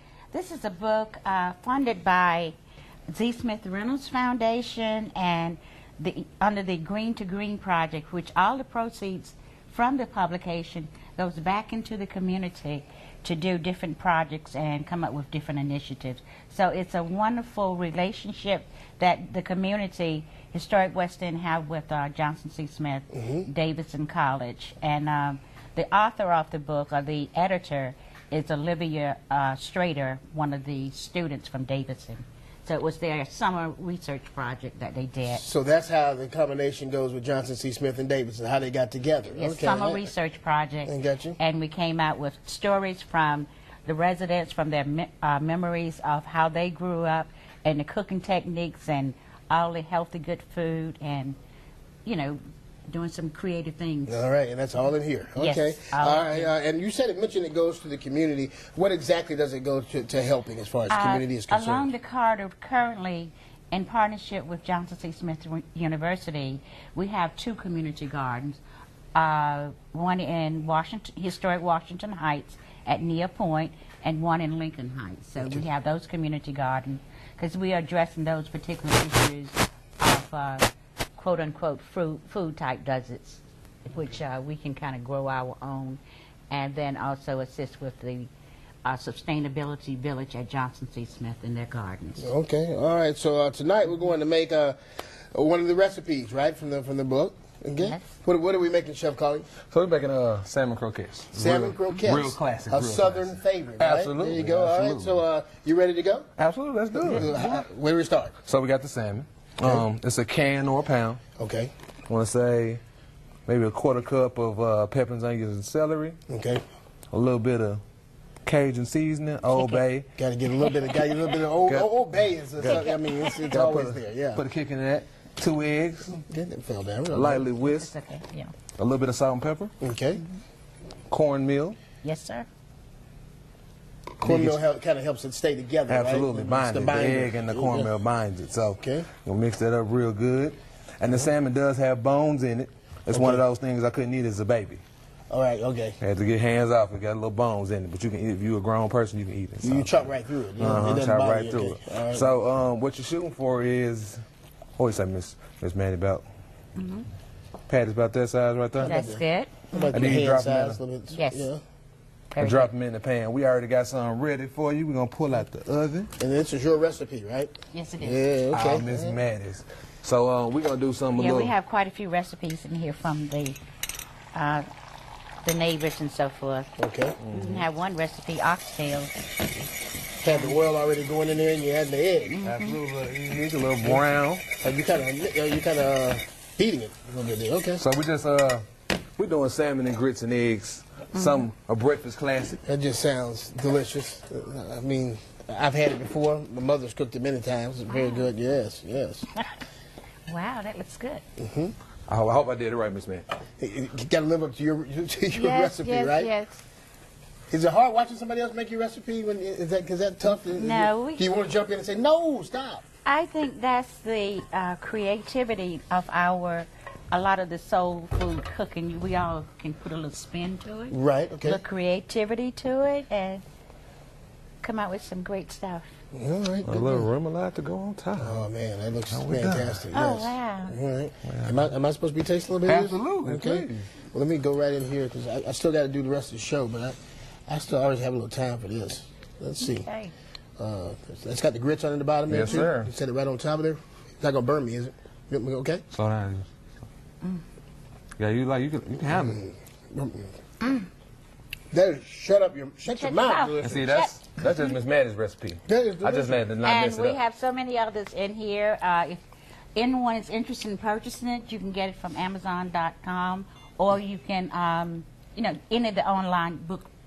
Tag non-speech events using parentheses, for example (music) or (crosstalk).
This is a book uh, funded by Z. Smith Reynolds Foundation and the, under the Green to Green project, which all the proceeds from the publication goes back into the community to do different projects and come up with different initiatives. So it's a wonderful relationship that the community, Historic West End, have with uh, Johnson C. Smith, Davidson College. And um, the author of the book, or the editor, is Olivia uh, Strader, one of the students from Davidson. So it was their summer research project that they did. So that's how the combination goes with Johnson C. Smith and Davidson, how they got together. It's okay. summer research project. I got you. And we came out with stories from the residents, from their me- uh, memories of how they grew up, and the cooking techniques, and all the healthy, good food, and you know, doing some creative things. All right, and that's all in here. Okay. all all in right. Uh, and you said it mentioned it goes to the community. What exactly does it go to, to helping as far as Uh, community is concerned? Along the corridor, currently, in partnership with Johnson C. Smith University, we have two community gardens. Uh, one in Washington, historic Washington Heights at Nia Point, and one in Lincoln Heights. So we have those community gardens because we are addressing those particular issues of uh, quote unquote food, food type deserts, which uh, we can kind of grow our own, and then also assist with the uh, sustainability village at Johnson C. Smith in their gardens. Okay. All right. So uh, tonight we're going to make uh, one of the recipes, right, from the from the book. Okay. Yes. What, what are we making, Chef Collie? So we're making uh, salmon croquettes. Salmon real, croquettes. Real classic. A real southern classic. favorite. Right? Absolutely, There you go. All right. So uh, you ready to go? Absolutely, let's do it. Where do we start? So we got the salmon. Um, it's a can or a pound. Okay. I want to say maybe a quarter cup of uh, peppers, onions, and celery. Okay. A little bit of Cajun seasoning, Old Bay. Got to get a little bit of got a little bit of old, Got- old bay is. A, I mean, it's, it's always a, there. Yeah. Put a kick in that. Two eggs, That didn't fell down. lightly It's whisked, okay. Yeah. a little bit of salt and pepper, Okay. cornmeal. Yes, sir. Cornmeal help, kind of helps it stay together. Absolutely, It's binds the it. The egg and the Yeah. cornmeal binds it. So Okay. you'll mix that up real good. And the salmon does have bones in it. It's one of those things I couldn't eat as a baby. All right. Okay. I had to get hands off. It got little bones in it, but you can eat. If you're a grown person, you can eat it. You So. chop right through it. You know, it Uh-huh, doesn't chop bother right through Okay. it. All right. So um, what you're shooting for is, what you say, Miss Miss Mattie, about is about that size right there. That's good. How about And your then drop size a- a little bit? Yes. Yeah. I Very drop them in the pan. We already got something ready for you. We're gonna pull out the oven. And this is your recipe, right? Yes, it is. Yeah. Okay. Oh, Miss Mattie's. So um, we're gonna do something a Yeah, little. we have quite a few recipes in here from the uh, the neighbors and so forth. Okay. We have one recipe, oxtail. Had the oil already going in there, and you had the egg. Absolutely. You need a little brown. Have you kind of you kind of uh, heating it a little bit there? Okay. So we just uh, we're doing salmon and grits and eggs. Some a breakfast classic. That just sounds delicious. Uh, I mean, I've had it before. My mother's cooked it many times. It's very good. Yes. Yes. (laughs) Wow, that looks good. I hope, I hope I did it right, Miss Man. You got to live up to your (laughs) to your yes, recipe, yes, right? yes. Is it hard watching somebody else make your recipe? When is that is that tough? Is No, it- Do you want to jump in and say no? Stop. I think that's the uh, creativity of our, a lot of the soul food cooking. We all can put a little spin to it, Right. Okay. A little creativity to it, and come out with some great stuff. All right. A good little deal. remoulade to go on top. Oh man, that looks we done. fantastic. Oh, yes. wow. All right. Am I am I supposed to be tasting a little bit? of this? Absolutely, Okay. please. Well, let me go right in here because I, I still got to do the rest of the show, but I I still always have a little time for this. Let's see. Okay. Uh, that's got the grits on the bottom there Yes, too. sir. You set it right on top of there. It's not gonna burn me, is it? You- you Okay. Slow down. Yeah, you like you can you can have it. That is, shut up your shut your Shut your mouth. mouth. See that's that's just Miss Mattie's recipe. That is I just delicious. made it not And mess it we up. have so many others in here. Uh, if anyone is interested in purchasing it, you can get it from Amazon.com or you can, um, you know, any of the online book